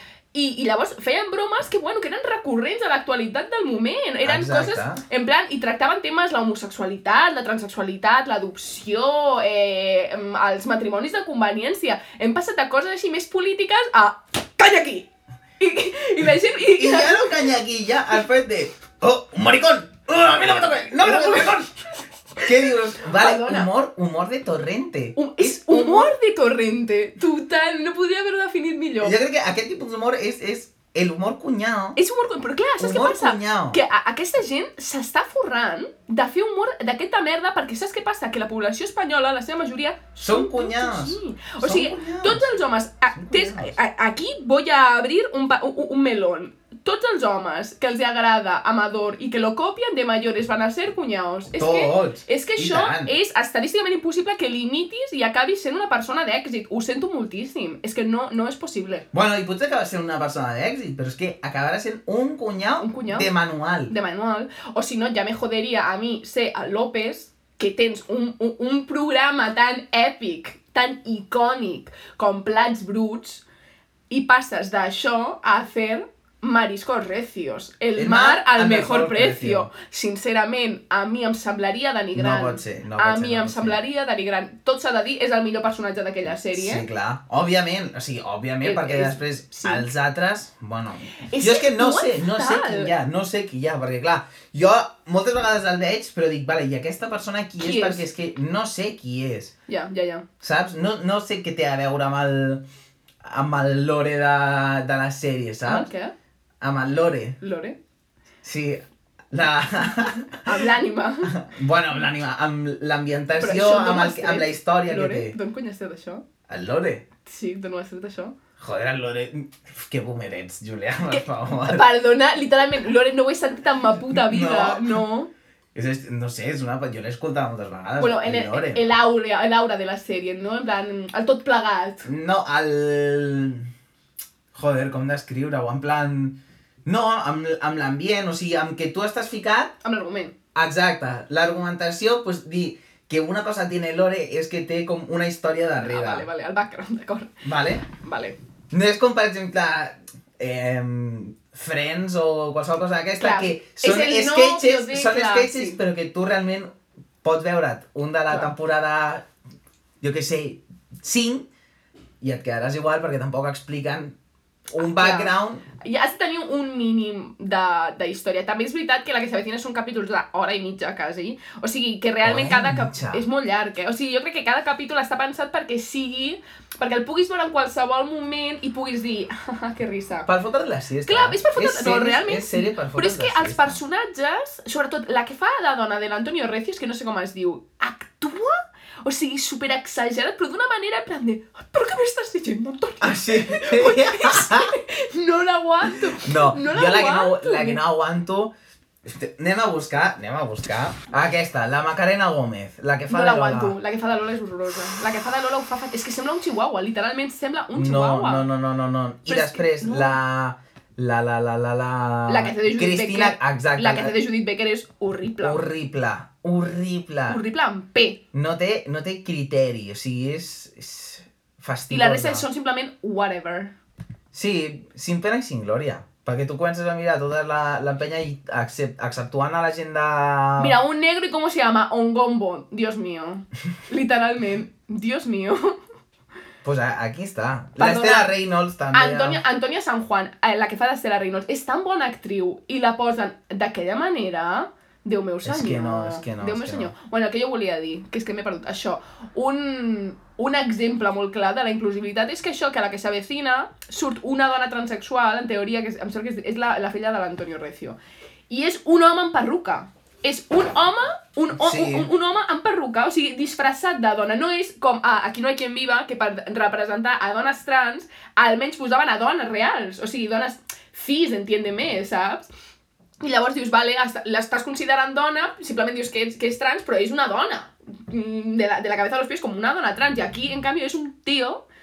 i, i llavors feien bromes que, bueno, que eren recurrents a l'actualitat del moment. Eren Exacte. coses, en plan, i tractaven temes la homosexualitat, la transexualitat, l'adopció, eh, em, els matrimonis de conveniència. Hem passat de coses així més polítiques a... Calla aquí! I, i la gent... I, Y ya lo caña aquí, ya, al frente. ¡Oh, un maricón! ¡Oh, a mí no me toques! ¡No me toques, maricón! ¿Qué dios? Vale, Perdona. humor, humor de torrente. Hum- "Um, és humor de torrente, total, no podria haver-ho definit millor. Yo creo que aquel tipo de humor es, es el humor cuñado. És humor, però clar, saps què Humor passa? cunyau. Que a aquesta gent s'està forrant de fer humor d'aquesta merda perquè saps què passa? Que la població espanyola, la seva majoria, Són tots cunyaus. així. O Són sigui, cunyaus. tots els homes... A, Són tens, cunyaus. a, aquí voy a abrir un, pa- un, un melón. Tots els homes que els agrada Amador i que lo copien de mayores van a ser cunyaos. És que... Tots. És que I això tant. és estadísticament impossible que l'imitis i acabis sent una persona d'èxit. Ho sento moltíssim. És que no, no és possible. Bueno, y puede acabar siendo una persona de éxito, pero es que acabará siendo un cuñado, Un cunyau. de manual. De manual. O si no, ja me joderia a mi ser a López, que tens un, un, un programa tan èpic, tan icònic com Plats Bruts, i passes d'això a fer mariscos recios. El, El mar, al mejor, mejor precio. precio. Sincerament, a mi em semblaria denigrant. No pot ser, no a pot ser, mi no em pot ser. semblaria denigrant. Tot s'ha de dir, és el millor personatge d'aquella sèrie. Sí, clar. Òbviament, o sigui, òbviament, Eh, perquè és- després sí. els altres, bueno... És jo és que que no tu sé, ets no sé qui tal. hi ha, no sé qui hi ha, perquè clar, jo moltes vegades el veig, però dic, vale, i aquesta persona qui, Qui és? és? Perquè és que no sé qui és, Ja, ja, ja. saps? No, no sé què té a veure amb el, amb el lore de, de la sèrie, Amb el saps? què? Amb el lore, Lore? sí. La... Amb l'ànima. bueno, amb l'ànima, amb Però l'ambientació, això d'on amb, ho el, has que- amb la tret? història Lore? que té. D'on cony has tret això? El lore. Sí, d'on ho has tret això? Joder, el lore... Que boomer ets, Julià, per Que- favor. Perdona, literalment, Lore, no ho he sentit en ma puta vida, no. És, est- no sé, és una... Jo l'he escoltat moltes vegades. Bueno, en el, Lore. el, aura, el aura de la sèrie, no? En plan, el tot plegat. No, el... Joder, com descriure-ho, en plan... No, amb, amb l'ambient, o sigui, amb que tu estàs ficat... Amb l'argument. Exacte, l'argumentació, pues, dir que una cosa tiene lore és que té com una història Ah, darrere. vale, vale, el background, d'acord. Vale? Vale. No és com, per exemple, eh, Friends o qualsevol cosa d'aquesta, Clar, que és són el sketches, núcleo de- són clar, sketches sí. però que tu realment pots veure't un de la Clar. temporada, jo que sé, 5, i et quedaràs igual perquè tampoc expliquen Ah, un clar. background Ja has de tenir un mínim de, de història. També és veritat que la que s'avecina són capítols d'hora i mitja, quasi. O sigui, que realment Hora i cada cap... mitja. És molt llarg, eh? O sigui, jo crec que cada capítol està pensat perquè sigui... Perquè el puguis veure en qualsevol moment i puguis dir... "Ah, ah, que risa. per fotre la siesta. Clar, és per fotre... És no, sèrie- realment... És sèrie per Però és fotre's que la els siesta. personatges, sobretot la que fa de dona de l'Antonio Recio, és que no sé com es diu, actua? O sigui, super exagerat, però d'una manera en plan de... Però què m'estàs dient, Antonio? Ah, sí? No l'aguanto. No, No jo la que no, l'aguanto. la que no aguanto... Anem a buscar, anem a buscar... Aquesta, la Macarena Gómez, la que fa No de Lola. l'aguanto. La que fa de Lola és horrorosa. La que fa de Lola ho fa... fa- És que sembla un chihuahua, literalment sembla un No, chihuahua. no, no, no, no, no. I Però és després, que no. la... La, la, la, la, la... La que té de Judith Cristina, Becker. exacte. La que té de Judith Becker és horrible. Horrible, horrible. Horrible amb P. No té, no té criteri, o sigui, és... és I fastigosa. la resta són simplement whatever. Sí, sin pena i sin glòria. Perquè tu comences a mirar tota la, la penya i accept, exceptuant a la gent de... Mira, un negro y cómo se llama, Ongombo, Dios mío. Literalmente, Dios mío. Pues a- aquí està. Perdona. ah, L'Estela Reynolds també. Antonia, Antonia San Juan, eh, la que fa d'Estela Reynolds, és tan bona actriu i la posen d'aquella manera... Déu meu És senyor. que no, és que no, Déu és meu que senyor. Bueno, el que jo volia dir, que és que m'he perdut, això, un, un exemple molt clar de la inclusivitat és que això, que a la que s'avecina surt una dona transexual, en teoria, que és, em sembla que és, és la, la filla de l'Antonio Recio, i és un home amb perruca. És un home, un, ho- Sí. un, un home amb perruca, o sigui, disfressat de dona. No és com a Aquí no hi ha quien viva, que per representar a dones trans, almenys posaven a dones reals, o sigui, dones cis, entiéndeme, saps? I llavors dius, vale, hasta- l'estàs considerant dona, simplement dius que, ets, que és trans, però és una dona. Mm, De la, de la cabeza a los pies com una dona trans. I aquí, en canvi, és un tio